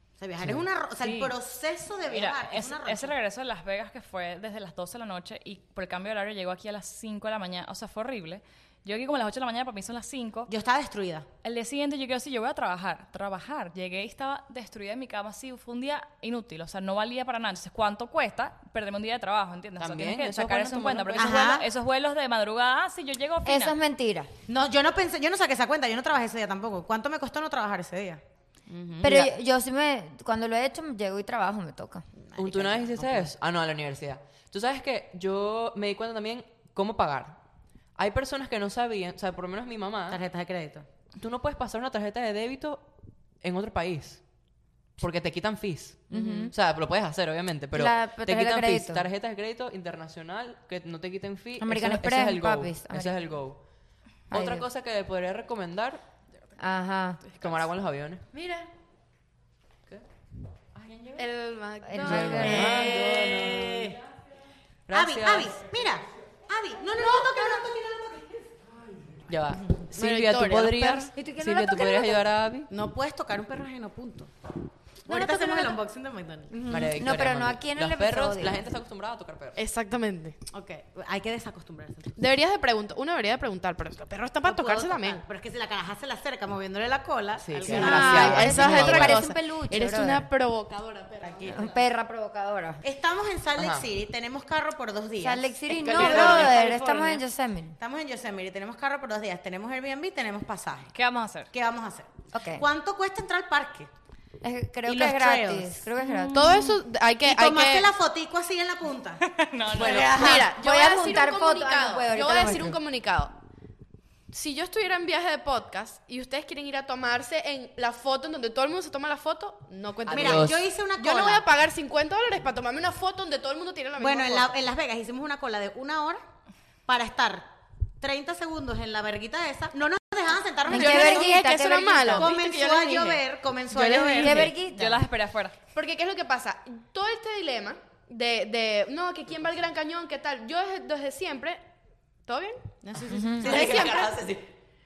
O sea, viajar es una... ro- O sea, Sí. el proceso de Mira, viajar es, ese- una roncha. ese regreso de Las Vegas que fue desde las 12 de la noche y por el cambio de horario llegó aquí a las 5 de la mañana, o sea, fue horrible. Yo aquí como a las 8 de la mañana, para mí son las 5. Yo estaba destruida. El día siguiente yo quedé así, yo voy a trabajar, trabajar. Llegué y estaba destruida en mi cama, así, fue un día inútil, o sea, no valía para nada. Entonces, ¿cuánto cuesta perderme un día de trabajo, entiendes? O sea, También, tienes eso que es sacar bueno eso en tomar cuenta, un peso. porque esos vuelos, Ajá. esos vuelos de madrugada, ah, sí, yo llego fina. Eso es mentira. No, yo no pensé, yo no saqué esa cuenta, yo no trabajé ese día tampoco. ¿Cuánto me costó no trabajar ese día? Pero yo, yo sí me. Cuando lo he hecho, llego y trabajo, me toca. ¿Tú una vez hiciste eso? Ah, no, a la universidad. Tú sabes que yo me di cuenta también cómo pagar. Hay personas que no sabían, o sea, por lo menos mi mamá, Tarjetas de crédito. tú no puedes pasar una tarjeta de débito en otro país. Porque te quitan fees. O sea, lo puedes hacer, obviamente, pero La te tarjeta de quitan fees. crédito. Tarjetas de crédito internacional, que no te quiten fees. American ese, Express, ese es el go. papis, Ese es American- el go. Ay, Otra Dios. cosa que le podría recomendar, Ajá. tomar agua en los aviones. Mira, ¿Qué? el El ah, Avi, Gracias. Avi, mira. Avi, no, no, no, no, toques, no, toques, no, no, toques. Ya va. Silvia, Victoria, tú los podrías. perros. ¿Y tú qué no Silvia, la tú toques, no podrías la ayudar a Abby. No puedes tocar un perro ajeno, punto. No, Ahorita no, hacemos no, el no. unboxing de McDonald's. María Victoria, pero no mami. aquí en el Los perros, episodio. la gente está acostumbrada a tocar perros. Exactamente. Ok, hay que desacostumbrarse. Deberías de preguntar, uno debería de preguntar, pero el perro está para No puedo tocarse tocar, también. Pero es que si la caraja se la acerca moviéndole la cola. Sí, al- qué Ah, desgraciada. Ay, eres esa una es otra babona. Parece cosa. un peluche, Eres brother. una provocadora, perra. Perra provocadora. Estamos en Salt Lake Ajá. City, tenemos carro por dos días. Salt Lake City, Es no, California, brother. California. Estamos en Yosemite. Estamos en Yosemite, tenemos carro por dos días, tenemos Airbnb, tenemos pasaje. ¿Qué vamos a hacer? ¿Qué vamos a hacer? Ok. ¿Cuánto cuesta entrar al parque? Es- Creo Y que los es gratis. trails. Creo que es Mm. gratis. Todo eso hay Eh, que. Y hay tomaste que- la fotico así en la punta. No, no, Bueno, no. Ajá, Mira, voy yo voy, a a decir juntar un fotos. Ah, comunicado. no puedo, ahorita yo voy lo a voy a decir un hacer. comunicado. Si yo estuviera en viaje de podcast y ustedes quieren ir a tomarse en la foto en donde todo el mundo se toma la foto, no cuenten Mira, Adiós. yo hice una cola. Yo no voy a pagar 50 dólares para tomarme una foto donde todo el mundo tiene la misma Bueno, en, foto. la- en Las Vegas hicimos una cola de una hora para estar 30 segundos en la verguita esa. No nos dejaban sentarnos ¿En Yo qué les verguita, dije que qué eso era verguita? malo. ¿Viste que yo Comenzó a les dije? llover, comenzó Yo a les llover. Qué verguita. Yo las esperé afuera. Porque ¿qué es lo que pasa? Todo este dilema de, de no, que quién va al Gran Cañón, qué tal. Yo desde, desde siempre, ¿todo bien? Sí, Desde sí, sí. siempre,